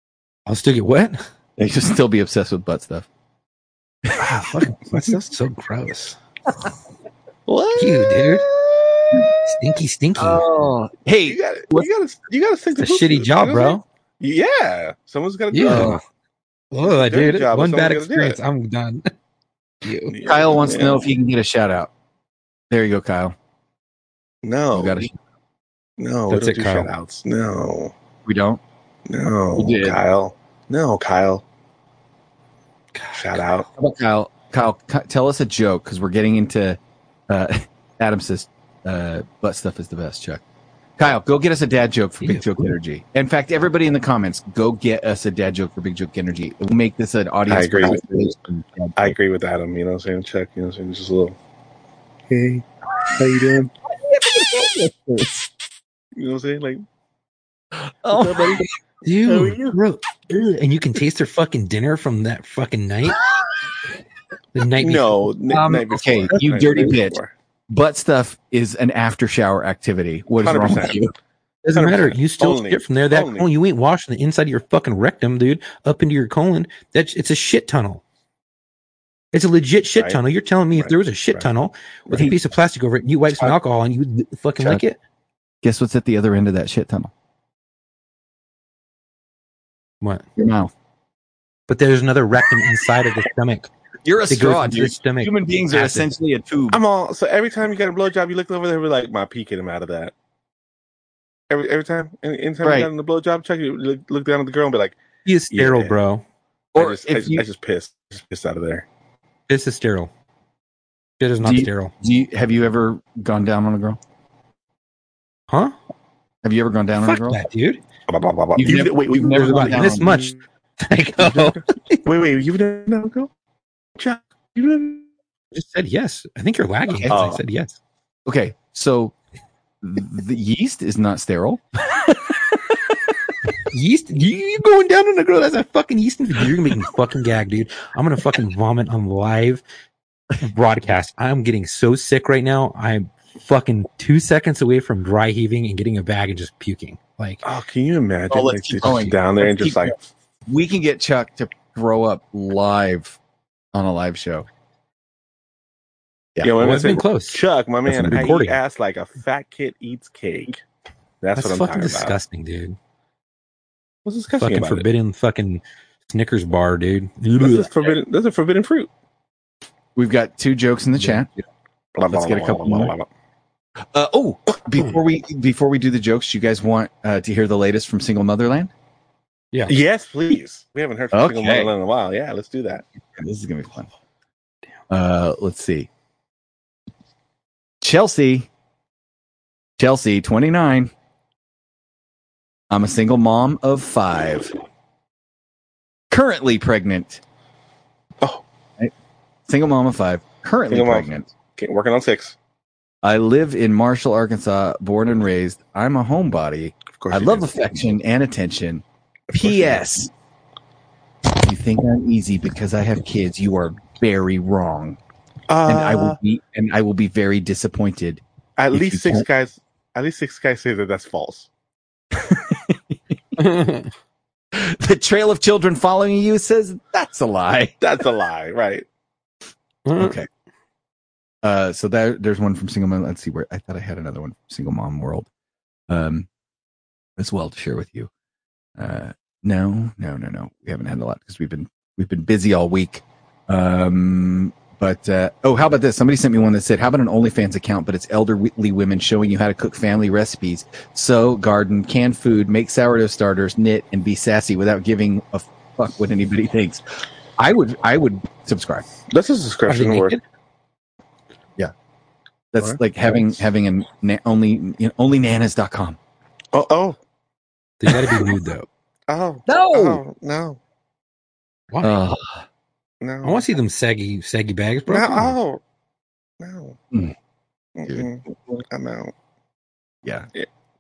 I'll still get what? You'll still be obsessed with butt stuff. Ah, fucking, that stuff's so gross. What? You, dude. Stinky, stinky. Uh, Oh, hey, You got to What- You got to. You got to think. it's a shitty job, bro. Yeah, someone's got to do it. Yeah. Oh, dirty dude. job, One but someone's bad gotta do experience. I'm done. you. Kyle wants to Yeah. know if he can get a shout out. There you go, Kyle. No, Oh, You got a, no, That's we don't it, do Kyle. shout outs. No, we don't. no, You did. Kyle. No, Kyle. Shout out. How about Kyle? Kyle, c- tell us a joke because we're getting into uh, Adam says uh, butt stuff is the best. Chuck, Kyle, go get us a dad joke for Yeah. Big Joke Energy. In fact, everybody in the comments, go get us a dad joke for Big Joke Energy. We'll make this an audience. I agree with you. participation. I agree with Adam. You know what I'm saying? Check. You know what I'm saying? Just a little. Hey, how you doing? you know what I'm saying? Like, Oh, Dude, bro. Ugh, And you can taste their fucking dinner from that fucking night? the night before. no, n- Um, night before. okay, you Night- dirty night bitch. before. butt stuff is an after shower activity. What is wrong with 100%. you? Doesn't matter. 100%. You still Only. spit from there. That Only. colon, you ain't washing the inside of your fucking rectum, dude, up into your colon. That's it's a shit tunnel. It's a legit shit Right. tunnel. You're telling me if Right. there was a shit Right. tunnel with a Right. piece of plastic over it, and you wipe some Chuck. alcohol and you d- fucking Chuck. like it? Guess what's at the other end of that shit tunnel? What? Your mouth. But there's another rectum inside of the stomach. You're It goes into the stomach. Human beings are Acid. essentially a tube. I'm all so every time you got a blowjob, you look over there and be like, "My pee came out of that." Every every time, any, anytime Right. you got in the blowjob check, you look, look down at the girl and be like, He is sterile, Yeah. bro. Or "I just, I, if just- you- I just pissed, just pissed out of there." This is sterile. Shit is not Do you- sterile. Do you, have you ever gone down on a girl? Huh? Have you ever gone down on Fuck a girl? that, dude. Blah, blah, blah, blah. You've You've never- ne- wait, wait, you've never There's gone about down this on- much. I go. wait, wait, you've never done a girl blowjob? You never- just said yes. I think you're lagging. I Oh. said yes. Okay, so the yeast is not sterile. Yeast, you, you going down on a girl that's a fucking yeast? infection. You're gonna make me fucking gag, dude. I'm gonna fucking vomit on live broadcast. I'm getting so sick right now. I'm fucking two seconds away from dry heaving and getting a bag and just puking. Like, Oh, can you imagine? Oh, let's like, keep just going. down there and Let's just like, We can get Chuck to throw up live on a live show. Yeah. you know, well, when I it's been said, close. Chuck, my That's man, been I eat recording. ass like a fat kid eats cake. That's, That's, what I'm fucking talking about. disgusting, dude. What's disgusting Fucking about it? forbidden, fucking Snickers bar, dude. This is forbidden. This is forbidden fruit. We've got two jokes in the chat. Blah, Let's blah, get a blah, couple blah, more. blah, blah, Uh, oh, before we before we do the jokes, you guys want uh, to hear the latest from Single Motherland? blah. Yes, please. We haven't heard from single Okay. mother in a while. Yeah, let's do that. This is gonna be fun. Uh, let's see. Chelsea, Chelsea, twenty nine. I'm a single mom of five, currently pregnant. Oh. Right? single mom of five, currently Single mom. pregnant. Okay, working on six. I live in Marshall, Arkansas, born and raised. I'm a homebody. Of course. I you love do. affection and attention. course you do. P.S. You think I'm easy because I have kids. You are very wrong, Uh, and I will be and I will be very disappointed. At if you least six don't- guys. At least six guys say that that's false. The trail of children following you says that's a lie. That's a lie, right? Okay. Uh, so that there's one from single mom. Let's see where I thought I had another one from single mom world, um, as well to share with you. Uh, no, no, no, no. We haven't had a lot because we've been we've been busy all week. Um, but uh, oh, how about this? Somebody sent me one that said, "How about an OnlyFans account, but it's elderly women showing you how to cook family recipes, sew, garden, can food, make sourdough starters, knit, and be sassy without giving a fuck what anybody thinks." I would I would subscribe. That's his Are they description word. naked? That's Alright. like having having an na- only you know, only nanas.com. Oh, oh, They gotta be nude though. oh, No. oh, no, Oh, Why? Uh, no. I want to see them saggy, saggy bags, bro. No, Come on. oh, no. Mm. Mm-mm. I'm out. Yeah.